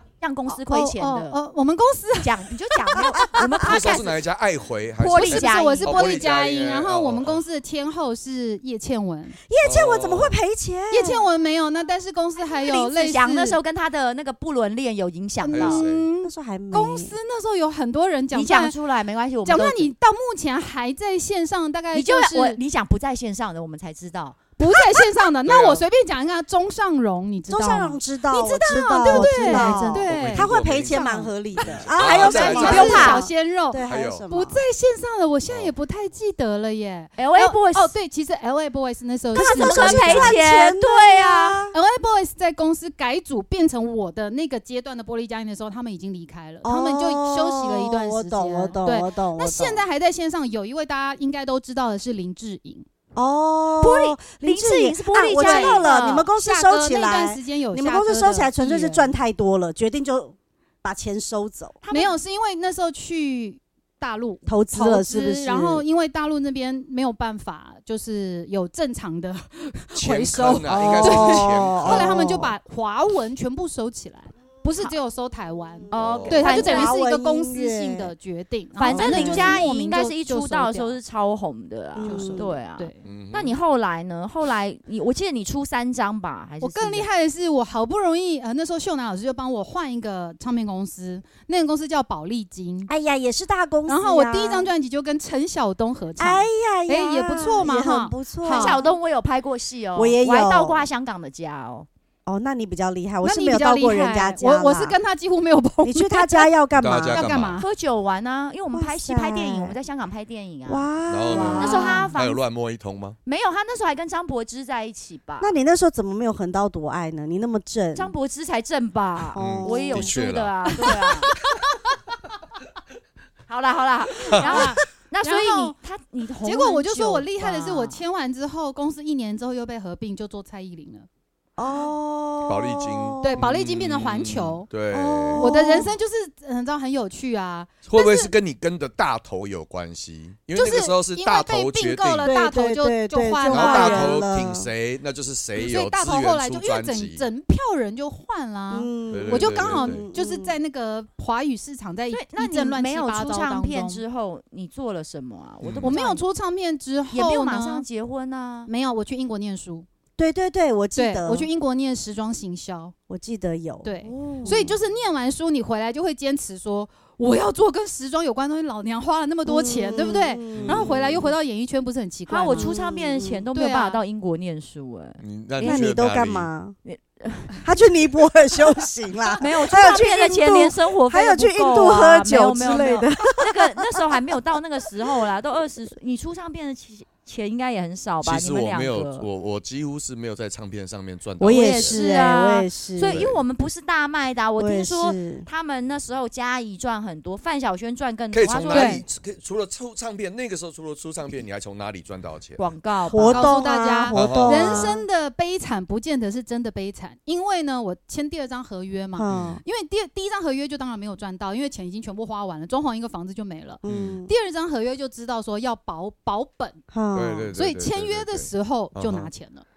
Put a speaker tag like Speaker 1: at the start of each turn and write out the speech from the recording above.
Speaker 1: 让 公司亏钱
Speaker 2: 哦
Speaker 1: 的，
Speaker 2: 哦哦我们公司
Speaker 1: 讲你就讲没有，我们
Speaker 3: 那时候
Speaker 1: podcast
Speaker 3: 是哪一家？爱回还是
Speaker 1: 玻
Speaker 2: 不
Speaker 1: 璃
Speaker 2: 是
Speaker 3: 哎
Speaker 2: 不
Speaker 1: 佳
Speaker 2: 是
Speaker 1: 音
Speaker 2: 我是
Speaker 3: 哦
Speaker 2: 玻
Speaker 3: 玻
Speaker 2: 璃
Speaker 3: 璃佳
Speaker 2: 佳音，
Speaker 3: 音
Speaker 2: 然
Speaker 3: 哦
Speaker 2: 后我们
Speaker 3: 哦
Speaker 2: 公司的天后是叶倩文，
Speaker 4: 叶倩文怎么会赔钱？
Speaker 2: 叶倩文没有，那但是公司还有
Speaker 1: 哎林
Speaker 2: 类
Speaker 1: 子
Speaker 2: 似
Speaker 1: 祥那时候跟他的那个不伦恋有影响
Speaker 3: 还有
Speaker 1: 到
Speaker 3: 谁，
Speaker 4: 那时候还没
Speaker 2: 嗯公司那时时候有很多人讲，
Speaker 1: 你讲出来没关系，我们
Speaker 2: 讲
Speaker 1: 都
Speaker 2: 到你到目前还在线上，大概
Speaker 1: 你就
Speaker 2: 就是哦
Speaker 1: 我你讲不在线上的，我们才知道。
Speaker 2: 不在线上 的。
Speaker 3: 对啊
Speaker 2: 那我随便讲一个钟尚荣，你知道
Speaker 4: 周
Speaker 2: 吗？
Speaker 4: 尚荣知道，
Speaker 2: 你
Speaker 4: 知道
Speaker 2: 对不
Speaker 4: 我
Speaker 2: 对
Speaker 4: 知道
Speaker 3: 对
Speaker 2: 对，
Speaker 4: 他会赔钱蛮合理的啊。
Speaker 3: 啊
Speaker 4: 还有
Speaker 3: 对
Speaker 4: 什
Speaker 3: 对
Speaker 4: 么？
Speaker 3: 对
Speaker 1: 不用怕
Speaker 2: 小鲜肉
Speaker 4: 对，还
Speaker 3: 还
Speaker 4: 有
Speaker 3: 有
Speaker 4: 什么？
Speaker 2: 不在线上的，我现在也不太记得了耶。
Speaker 1: L A
Speaker 2: 然后
Speaker 1: Boys
Speaker 2: 哦，对，其实 L A Boys 那时候
Speaker 1: 可是
Speaker 2: 是
Speaker 1: 怎么
Speaker 4: 那时候
Speaker 1: 可能
Speaker 4: 是
Speaker 1: 赔
Speaker 4: 赚
Speaker 1: 钱
Speaker 4: 钱？的
Speaker 1: 对呀，
Speaker 2: L A Boys 在公司改组变成我的那个阶段的玻璃佳音的时候，他们已经离开了，他们就休息了一段时间。
Speaker 4: 哦我懂，我懂，
Speaker 2: 对，
Speaker 4: 我懂。
Speaker 2: 那
Speaker 4: 我
Speaker 2: 现
Speaker 4: 懂
Speaker 2: 在还在线上有一位大家应该都知道的是林志颖，
Speaker 4: 哦，
Speaker 1: 玻璃林志
Speaker 4: 志啊
Speaker 1: 颖是玻璃
Speaker 4: 我知
Speaker 1: 佳音
Speaker 4: 道了，
Speaker 2: 呃
Speaker 4: 你们公司
Speaker 2: 夏
Speaker 4: 收
Speaker 2: 哥
Speaker 4: 起
Speaker 2: 那段
Speaker 4: 来
Speaker 2: 时，间有
Speaker 4: 你们
Speaker 2: 夏
Speaker 4: 公司
Speaker 2: 哥
Speaker 4: 收
Speaker 2: 的
Speaker 4: 起来纯粹是
Speaker 2: 艺人
Speaker 4: 赚太多了，决定就把钱收走，
Speaker 2: 没有，是因为那时候去大陆
Speaker 4: 投资
Speaker 2: 投
Speaker 4: 了是
Speaker 2: 资，
Speaker 4: 不是？
Speaker 2: 然后因为大陆那边没有办法，就是有正常的，
Speaker 3: 钱
Speaker 2: 回收
Speaker 3: 坑啊，应该说是钱
Speaker 4: 哦
Speaker 3: 坑
Speaker 2: 后来他们就把华文全部收起来，不是只有收台湾。
Speaker 1: 哦
Speaker 3: 哦，
Speaker 2: 对，
Speaker 1: 反
Speaker 2: 他就
Speaker 1: 正
Speaker 2: 等于
Speaker 4: 华
Speaker 2: 是一个
Speaker 4: 文
Speaker 2: 公
Speaker 4: 音
Speaker 2: 司
Speaker 4: 乐
Speaker 2: 性的决定。
Speaker 1: 反正
Speaker 3: 哦
Speaker 1: 林
Speaker 2: 嘉
Speaker 1: 嘉
Speaker 2: 颖
Speaker 1: 颖应该是一出道的时候是超红的啊
Speaker 4: 嗯就收，掉
Speaker 1: 对啊。
Speaker 2: 对。
Speaker 3: 嗯
Speaker 1: 那你后来呢？后来你我记得你出三张吧，还是
Speaker 2: 我更
Speaker 1: 四
Speaker 2: 厉
Speaker 1: 张？
Speaker 2: 害的是，我好不容易呃那时候秀楠老师就帮我换一个唱片公司，那个公司叫宝丽金。
Speaker 4: 哎呀，也是大公司啊。
Speaker 2: 然后我第一张专辑就跟陈晓东合唱，
Speaker 4: 哎呀呀，
Speaker 2: 哎也不错嘛
Speaker 4: 也
Speaker 2: 哈
Speaker 4: 很不错。
Speaker 2: 好
Speaker 1: 陈晓东我有拍过戏哦，
Speaker 4: 我也
Speaker 1: 我还
Speaker 4: 有
Speaker 1: 到过他香港的家哦。
Speaker 4: 哦，那你比较厉害，我
Speaker 2: 那
Speaker 4: 是
Speaker 2: 你
Speaker 4: 没
Speaker 2: 比
Speaker 4: 有
Speaker 2: 较
Speaker 4: 到
Speaker 2: 厉
Speaker 4: 过
Speaker 2: 害，
Speaker 4: 人家家啦，
Speaker 2: 我我是跟他几乎没有碰
Speaker 4: 你
Speaker 2: 面。
Speaker 4: 去他家要干
Speaker 3: 到
Speaker 4: 嘛
Speaker 3: 他？家
Speaker 2: 要干嘛？
Speaker 1: 喝酒玩啊，因为我们
Speaker 4: 哇
Speaker 1: 拍戏拍
Speaker 4: 塞
Speaker 1: 电影，我们在香港拍电影啊。
Speaker 4: 哇，
Speaker 3: 然后呢
Speaker 1: 那时候他
Speaker 3: 还有
Speaker 1: 房
Speaker 3: 乱摸一通吗？
Speaker 1: 没有，他那时候还跟张柏芝在一起吧？
Speaker 4: 那你那时候怎么没有横刀夺爱呢？你那么正，
Speaker 1: 张柏芝才正吧？
Speaker 4: 哦
Speaker 1: 我也有
Speaker 3: 的确
Speaker 1: 输
Speaker 3: 啦
Speaker 1: 的啊，对啊。 好啦好啦，然后那所以
Speaker 2: 然
Speaker 1: 你
Speaker 2: 后
Speaker 1: 他你红
Speaker 2: 结果我
Speaker 1: 很
Speaker 2: 就说
Speaker 1: 久
Speaker 2: 我厉害的是，
Speaker 1: 吧
Speaker 2: 我签完之后，公司一年之后又被合并，就做蔡依林了。
Speaker 4: 哦，
Speaker 3: 宝丽金
Speaker 2: 对，宝丽金变成环球。
Speaker 3: 嗯对，
Speaker 4: 哦
Speaker 2: 我的人生就是呃你知道很有趣啊，
Speaker 3: 会不会是跟你跟的大头有关系？因为
Speaker 2: 就
Speaker 3: 那
Speaker 2: 是
Speaker 3: 个时候是
Speaker 2: 因
Speaker 3: 大
Speaker 2: 为被
Speaker 3: 头决
Speaker 2: 并
Speaker 3: 定
Speaker 2: 购，了，
Speaker 4: 对
Speaker 2: 大头
Speaker 4: 对
Speaker 2: 就就
Speaker 4: 对
Speaker 2: 换
Speaker 3: 然
Speaker 4: 就
Speaker 3: 后
Speaker 4: 换
Speaker 3: 大
Speaker 4: 人
Speaker 3: 头
Speaker 4: 了
Speaker 3: 挺谁，那就是谁
Speaker 2: 所
Speaker 3: 有
Speaker 2: 以大
Speaker 3: 资
Speaker 2: 头后来
Speaker 3: 源
Speaker 2: 就
Speaker 3: 出
Speaker 2: 因为
Speaker 3: 专
Speaker 2: 整
Speaker 3: 辑。
Speaker 2: 整票人就换啦、
Speaker 3: 对
Speaker 4: 嗯
Speaker 3: 对
Speaker 2: 啊我就刚好
Speaker 3: 对对对
Speaker 2: 就是在那个华语市场在一
Speaker 1: 所以那
Speaker 2: 一阵
Speaker 1: 你
Speaker 2: 乱
Speaker 1: 没
Speaker 2: 七
Speaker 1: 有
Speaker 2: 八
Speaker 1: 出
Speaker 2: 糟
Speaker 1: 唱
Speaker 2: 当
Speaker 1: 片
Speaker 2: 中，
Speaker 1: 之后，你做了什么啊？我都
Speaker 3: 嗯
Speaker 1: 不
Speaker 2: 我
Speaker 1: 知
Speaker 2: 没
Speaker 1: 道
Speaker 2: 有
Speaker 1: 你
Speaker 2: 出唱片之后
Speaker 1: 也没有马
Speaker 2: 呢
Speaker 1: 上结婚啊。
Speaker 2: 没有，我去英国念书，
Speaker 4: 对对对，我记
Speaker 2: 对
Speaker 4: 得，
Speaker 2: 我去英国念时装行销，
Speaker 4: 我记得有，
Speaker 2: 对，
Speaker 1: 哦
Speaker 2: 所以就是念完书你回来就会坚持说我要做跟时装有关的东西，老娘花了那么
Speaker 4: 嗯，
Speaker 2: 多钱，对不对？
Speaker 4: 嗯
Speaker 2: 然后回来又回到演艺圈，不是很奇怪
Speaker 1: 啊，
Speaker 2: 吗？
Speaker 1: 我出唱片的钱都没有
Speaker 2: 对
Speaker 1: 办法
Speaker 2: 啊
Speaker 1: 到英国念书 哎。
Speaker 3: 你那
Speaker 4: 那
Speaker 3: 去
Speaker 4: 你
Speaker 3: 了
Speaker 4: 都
Speaker 3: 哪
Speaker 4: 干
Speaker 3: 里？
Speaker 4: 嘛
Speaker 1: 你？，
Speaker 4: 他去尼泊尔修行啦
Speaker 1: 没有，出
Speaker 4: 还有
Speaker 1: 唱
Speaker 4: 去
Speaker 1: 片的
Speaker 4: 印
Speaker 1: 钱
Speaker 4: 度
Speaker 1: 连生活费
Speaker 4: 还有
Speaker 1: 都不
Speaker 4: 去印
Speaker 1: 够
Speaker 4: 度
Speaker 1: 啊
Speaker 4: 喝酒
Speaker 1: 没有
Speaker 4: 之
Speaker 1: 没
Speaker 4: 类
Speaker 1: 有没
Speaker 4: 的
Speaker 1: 有 那个那时候还没有到那个时候啦，都二十岁，你出唱片的钱钱应该也很少吧？
Speaker 3: 其
Speaker 1: 你
Speaker 3: 实
Speaker 1: 们
Speaker 3: 我
Speaker 1: 两
Speaker 3: 没有，
Speaker 1: 个，
Speaker 3: 我我几乎是没有在唱片上面赚到。
Speaker 4: 我也
Speaker 1: 也是
Speaker 4: 是哎，
Speaker 1: 啊
Speaker 4: 我也是，
Speaker 1: 所以因为我们不是大卖的啊，我听
Speaker 4: 也
Speaker 1: 说
Speaker 4: 是
Speaker 1: 他们那时候嘉怡赚很多，范晓萱赚更
Speaker 3: 可
Speaker 1: 多，
Speaker 3: 以
Speaker 1: 他
Speaker 3: 从
Speaker 1: 说
Speaker 3: 哪里？可以除了出唱片，那个时候除了出唱片，你还从哪里赚到钱？
Speaker 1: 广告吧
Speaker 4: 活
Speaker 2: 告诉
Speaker 4: 动
Speaker 2: 大
Speaker 4: 啊，
Speaker 2: 家
Speaker 4: 活动啊，
Speaker 2: 人生的悲惨不见得是真的悲惨，因为呢，我签第二张合约嘛，
Speaker 4: 嗯
Speaker 2: 因为第第一张合约就当然没有赚到，因为钱已经全部花完了，装潢一个房子就没了。
Speaker 4: 嗯，
Speaker 2: 第二张合约就知道说要保保本，
Speaker 4: 好
Speaker 3: 对对对，
Speaker 2: 所以
Speaker 3: 对
Speaker 2: 签约的
Speaker 3: 对对
Speaker 2: 时候就
Speaker 3: 嗯
Speaker 2: 拿
Speaker 3: 哼
Speaker 2: 钱了。